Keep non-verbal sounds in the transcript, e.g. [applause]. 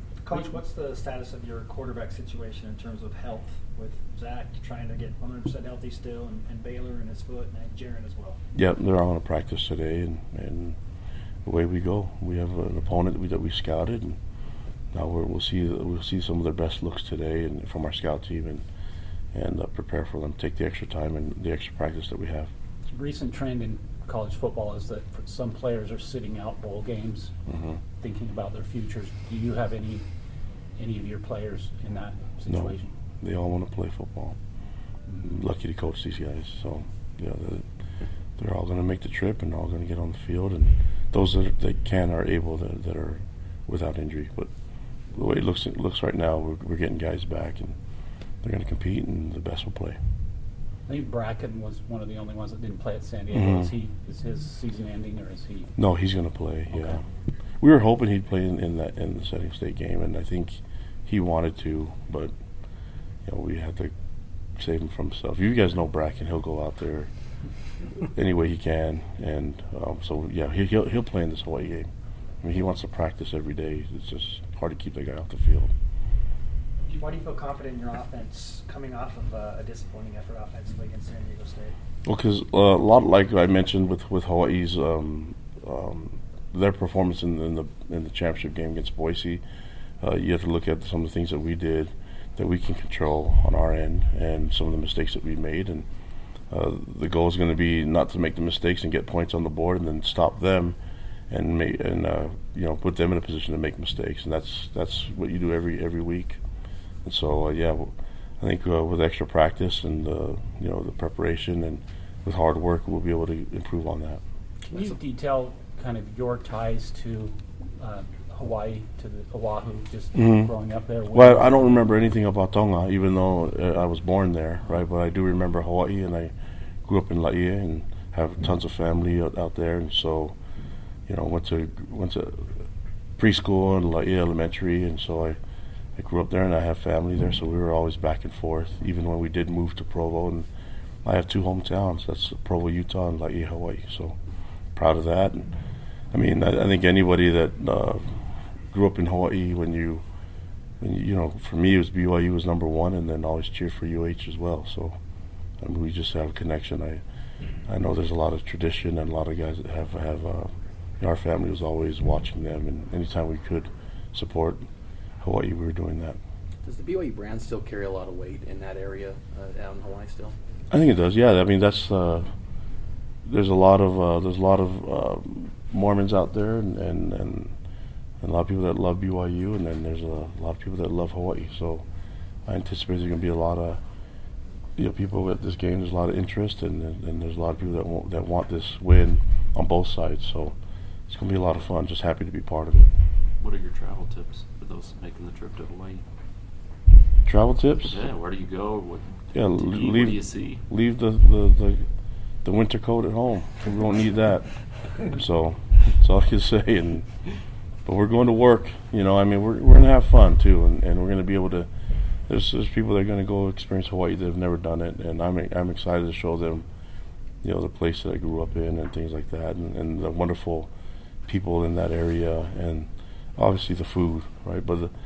Coach, what's the status of your quarterback situation in terms of health with Zach trying to get 100% healthy still and, and Baylor and his foot and Jaren as well? Yeah, they're all in practice today, and, and away we go. We have an opponent that we, that we scouted, and now we're, we'll see we'll see some of their best looks today, and from our scout team, and and uh, prepare for them. Take the extra time and the extra practice that we have. recent trend in college football is that some players are sitting out bowl games, Mhm. thinking about their futures. Do you have any any of your players in that situation? No, they all want to play football. Lucky to coach these guys. So yeah, they're, they're all going to make the trip and all going to get on the field. And those that, that can are able that, that are without injury. But the way it looks it looks right now, we're, we're getting guys back and they're going to compete, and the best will play. I think Bracken was one of the only ones that didn't play at San Diego. Mhm. Is he is his season ending or is he? No, he's going to play. Yeah, we were hoping he'd play in, in that in the setting state game, and I think he wanted to, but you know we had to save him from himself. You guys know Bracken; he'll go out there any way he can, and um, so yeah, he, he'll he'll play in this Hawaii game. I mean, he wants to practice every day. It's just hard to keep that guy off the field. Why do you feel confident in your offense coming off of uh, a disappointing effort offensively against San Diego State? Well, because uh, a lot like I mentioned with with Hawaii's um, um, their performance in, in the in the championship game against Boise, uh, you have to look at some of the things that we did that we can control on our end and some of the mistakes that we made. And uh, the goal is going to be not to make the mistakes and get points on the board and then stop them and and uh, you know put them in a position to make mistakes. And that's that's what you do every every week. And so uh, yeah, I think uh, with extra practice and you know the preparation and with hard work, we'll be able to improve on that. Can you detail kind of your ties to uh, Hawaii, to the Oahu, just Mhm. growing up there? Well, I don't remember anything about Tonga, even though uh, I was born there, right? But I do remember Hawaii, and I grew up in Laie and have tons of family out, out there, and so, you know, went to went to preschool and Laie Elementary, and so I, I grew up there, and I have family there, so we were always back and forth, even when we did move to Provo, and I have two hometowns. That's Provo, Utah, and Laie, Hawaii. So proud of that. And I mean, I, I think anybody that uh, grew up in Hawaii, when you and you know, for me, it was BYU was number one, and then always cheer for UH as well. So, I mean, we just have a connection. I, I know there's a lot of tradition and a lot of guys that have have. Uh, our family was always watching them, and anytime we could support Hawaii, we were doing that. Does the BYU brand still carry a lot of weight in that area uh, out in Hawaii still? I think it does. Yeah, I mean that's uh, there's a lot of uh, there's a lot of uh, Mormons out there, and, and and and a lot of people that love BYU, and then there's a lot of people that love Hawaii. So I anticipate there's going to be a lot of you know people at this game. There's a lot of interest, and and, there's a lot of people that want that want this win on both sides. So it's going to be a lot of fun. Just happy to be part of it. What are your travel tips for those making the trip to Hawaii? Travel tips? Yeah, where do you go? What, Yeah, do you leave what do you see? leave the, the, the, the winter coat at home. We don't need that. so that's all I can [laughs] say. And but we're going to work. You know, I mean, we're we're gonna have fun too, and, and we're gonna be able to. There's there's people that are gonna go experience Hawaii that have never done it, and I'm I'm excited to show them, you know, the place that I grew up in and things like that, and, and the wonderful people in that area, and obviously the food, right? But the,